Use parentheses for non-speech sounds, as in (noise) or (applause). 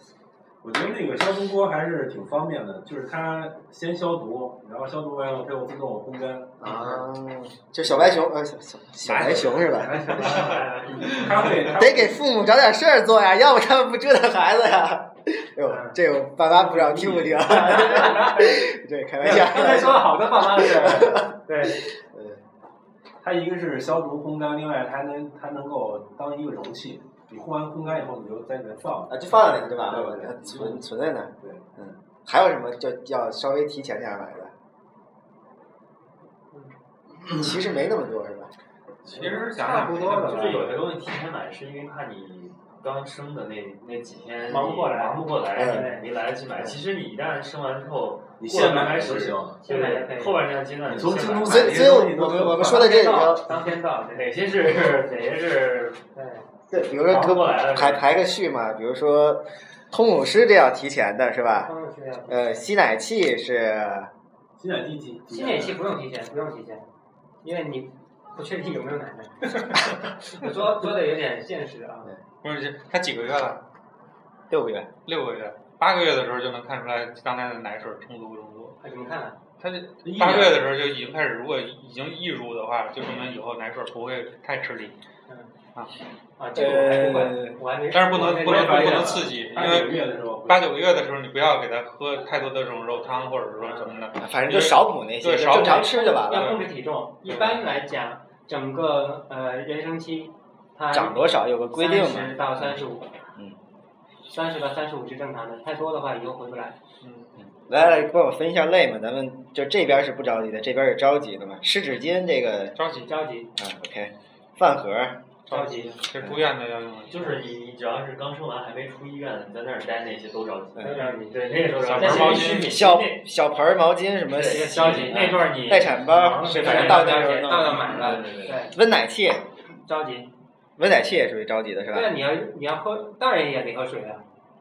我觉得那个消毒锅还是挺方便的，就是它先消毒，然后消毒完以后它又自动烘干。啊，就小白熊，呃，小小小白熊是吧？ (laughs) 它会它得给父母找点事儿做呀，要不他们不折腾孩子呀。哎呦，这个爸妈不知道听不听？ (laughs) 这开玩笑。嗯 (laughs) 嗯刚才说了好多爸妈的事儿。对，它一个是消毒烘干，另外它还能它能够当一个容器，你烘完烘干以后你就在里面放。啊，就放在那就完了，对存存在那儿。对，嗯，还有什么就要稍微提前点儿买的？其实没那么多是吧？其实想差想不多了吧就是有些东西提前买，是因为怕你刚生的那那几天忙不过来你忙不过来，嗯你没来得及买。其实你一旦生完之后，你过现了买开就始行，现在也可对以。后半段阶段你从先京买东所以，所以买这些东西我都们很我们说的这里头，当天到，对哪些是哪些是对，比如说忙不跟过来了，排排个序嘛，比如说通乳师这要提前的是吧？当然是这样。呃，吸奶器是吸奶机机。吸奶器不用提前，不用提前，因为你不确定有没有奶奶。 (laughs) 我说说的有点现实啊。不是它几个月了？六个月，六个月、八个月的时候就能看出来当天的奶水充足不充足。哎，怎么看啊？它这一八年个月的时候就已经开始，如果已经溢乳的话，就说明以后奶水不会太吃力，啊，这个我还不呃会，我还没。但是不我能还没不能发不现能刺激，因八九为个月的时候，八九个月的时候你不要给它喝太多的这种肉汤或者说什么的，反正就少补那些，对就少补正常吃就完了。要控制体重。一般来讲，整个呃人生期，它长多少有个规定嘛三十？到三十五，嗯，三十到三十五是正常的，太多的话以后回不来。嗯，来来，帮我分一下类嘛，咱们就这边是不着急的，这边是着急的嘛。湿纸巾这个着急着急，啊，OK，饭盒儿着急，这住院的要用的，就是你你只要是刚生完还没出医院，你在那儿待那些都着急。嗯都着急。对，那个时候小着急盆儿毛那是必巾须小那小盆儿毛巾什么对洗消极那段儿你待产包，是反正到到那时候到到弄。买了，对对对对，温奶器，着急。温奶器也属于着急的是吧对？啊，你要你要喝，当然也得喝水啊。